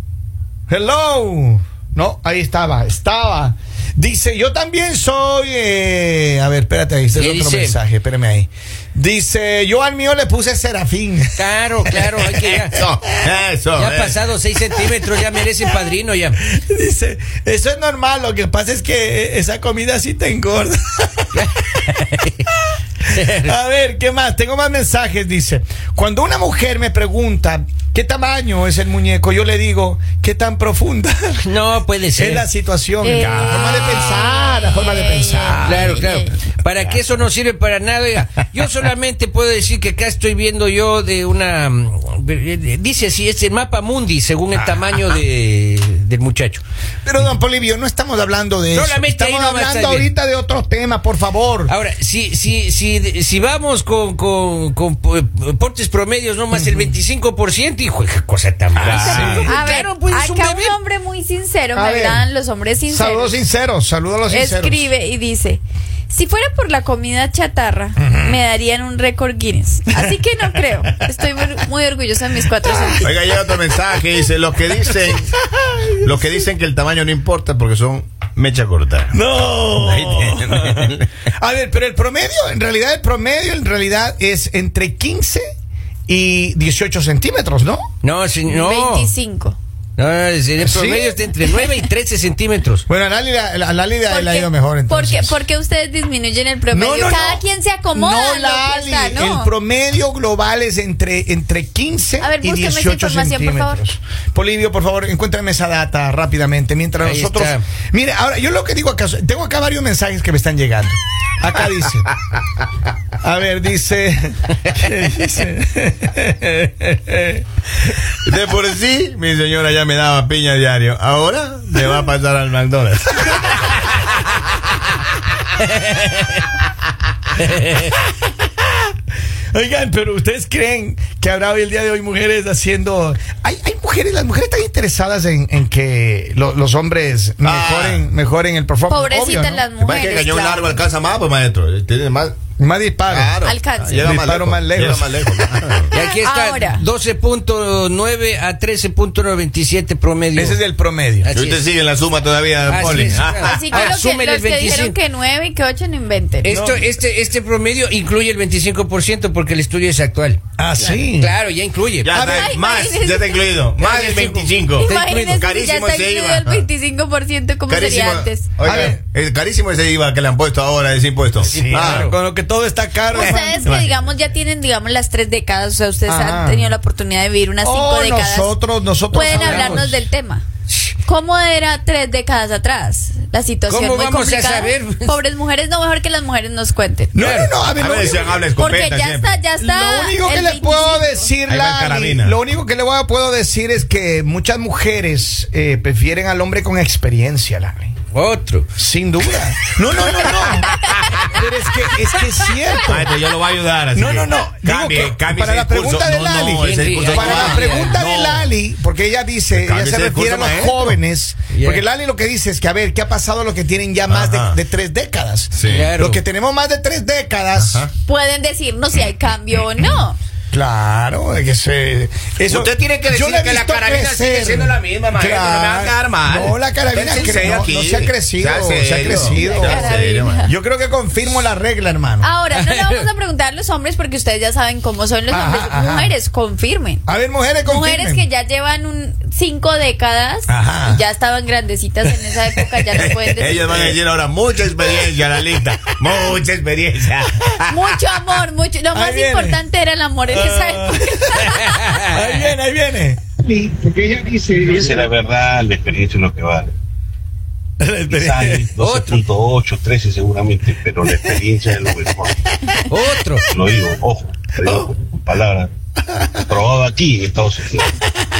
Hello. No, ahí estaba, estaba. Dice, yo también soy. eh, a ver, espérate, ahí está el ¿Qué otro dice? mensaje, espérame ahí. Dice, yo al mío le puse serafín. Claro, claro, hay que ya. Eso, eso. Ya eh. ha pasado 6 centímetros, ya merecen padrino ya. Dice, eso es normal, lo que pasa es que eh, esa comida sí te engorda. A ver, ¿qué más? Tengo más mensajes, dice. Cuando una mujer me pregunta qué tamaño es el muñeco, yo le digo, ¿qué tan profunda? No puede Es ser. la situación. Eh. La forma de pensar, la forma de eh, pensar. Claro, claro. Para que eso no sirve para nada. oiga. yo solamente puedo decir que acá estoy viendo yo de una. mm, Dice así, es el mapa mundi según el tamaño de, del muchacho. Pero don Polivio, no estamos hablando de eso. Solamente ahí estamos nomás hablando está bien. ahorita de otro tema, por favor. Ahora, si, si, si, si vamos con, con, con po- portes promedios, no más el 25%, hijo, qué cosa tan mala. sí. A ver, Claro, pues, es un acá bebé. un hombre muy sincero, A me ver. agradan los hombres sinceros. saludos sinceros, saludos a los sinceros. Escribe y dice, si fuera por la comida chatarra, me darían un récord Guinness. Así que no creo. Estoy muy, muy orgullosa de mis cuatro centímetros. Oiga, llega otro mensaje. Dice: Los que dicen los que dicen que el tamaño no importa porque son mecha corta. No. Ahí tienen. A ver, pero el promedio, en realidad el promedio en realidad es entre 15 y 18 centímetros, ¿no? No, si, no. 25. No, no, el el ¿Sí? promedio está entre 9 y 13 centímetros. Bueno, a Lali, la- la- a Lali la- le ha ido mejor entonces. Porque, porque ustedes disminuyen el promedio. Cada quien se acomoda. No, en lo que Lali, está, ¿no? El promedio global es entre, entre 15 A ver, y búsqueme esa 18 información, por favor. centímetros. Polivio, por favor, encuéntrame esa data rápidamente. Mientras Ahí nosotros. está. Mire, ahora, yo lo que digo acá, tengo acá varios mensajes que me están llegando. Acá dice. A ver, dice. ¿qué dice? De por sí, mi señora ya me daba piña este diario. Ahora le va a pasar al McDonald's. Oigan, pero ¿ustedes creen que habrá hoy el día de hoy mujeres haciendo... Hay, hay mujeres, las mujeres están interesadas en, en que lo- los hombres Ah. mejoren, mejoren el performance. Pobrecitas obvio, ¿no? las Más que el mujeres. cañón claro. largo alcanza más, pues maestro. Tiene más. Más disparos. Claro. Alcanza. Llega más Disparo lejos. más lejos. Llega más lejos. claro. Y aquí está Ahora. 12.9 a 13.97 promedio. Ese es el promedio. Así Y usted es. sigue en la suma todavía, Así Poli. es. Ah, Así que, Ahora, los que súmele el los que 25. dijeron que 9 y que 8 no inventen. Esto, este, este promedio incluye el 25% porque el estudio es actual. Ah, sí. Claro, ya incluye. Ya está, Ay, más, ya está imagínese. incluido. Más del 25. Imagínense si ya Carísimo está ese incluido IVA. el 25% como sería antes. Oiga, A ver. es carísimo ese IVA que le han puesto ahora, ese impuesto. Sí, Ah, claro. Con lo que todo está caro. Ustedes que digamos ya tienen digamos las tres décadas, o sea, ustedes Ah. han tenido la oportunidad de vivir unas cinco Oh, décadas. nosotros, nosotros Pueden hablamos. hablarnos del tema. ¿Cómo era tres décadas atrás? La situación ¿Cómo muy vamos a complicada. saber? Pobres mujeres, no mejor que las mujeres nos cuenten. No, no, no. A ver, Ah, A lo ver, único- si habla Porque escopeta ya siempre. está, ya está. Lo único que el le puedo 25. decir, Ahí va el Lali, carabina. lo único que le voy a- puedo decir es que muchas mujeres eh, prefieren al hombre con experiencia, Lali. Otro. Sin duda. No, no, no, no. Pero es que es, que es cierto. Maestro, yo lo voy a ayudar. así No, que no, no. Digo pues, Cambie, que cambie para ese la pregunta discurso. de No, Lali. no, ese discurso Para que Ah, Para la va. pregunta de No. Pues Lali, porque ella dice, ella Cambie se ese refiere a los discurso, maestro. jóvenes, Yeah. porque Lali lo que dice es que, a ver, ¿qué ha pasado a los que tienen ya más de, Ajá. de tres décadas? Sí. Claro. Los que tenemos más de tres décadas, Ajá. Pueden decirnos si hay cambio o no. claro, es que se- eso- Usted tiene que yo decir he que la visto carabina sigue crecer. siendo la misma, maestro, no me va a quedar mal. No, la carabina Usted es cre- sincero no, aquí. no se ha crecido, Sea se ha serio. crecido. Sea serio, man. Yo creo que confirmo la regla, hermano. Ahora, no le vamos a preguntar a los hombres porque ustedes ya saben cómo son los Ajá, hombres. ajá. Mujeres, confirmen. A ver, mujeres, ah, confirmen. Mujeres que ya llevan un cinco décadas Ajá. y ya estaban grandecitas en esa época, ya no pueden decir. Ellos van a decir ahora mucha experiencia, la lista. Mucha experiencia. Mucho amor, mucho. Lo "Ah, Ahí más viene. Ah. importante era el amor en esa época. Ahí viene, ahí viene. Dice la verdad, la experiencia es lo que vale. Quizás hay 12.8, 13 seguramente, pero la experiencia es lo mejor. Otro. Lo digo, ojo, lo digo con palabras. Probado aquí en Estados Unidos.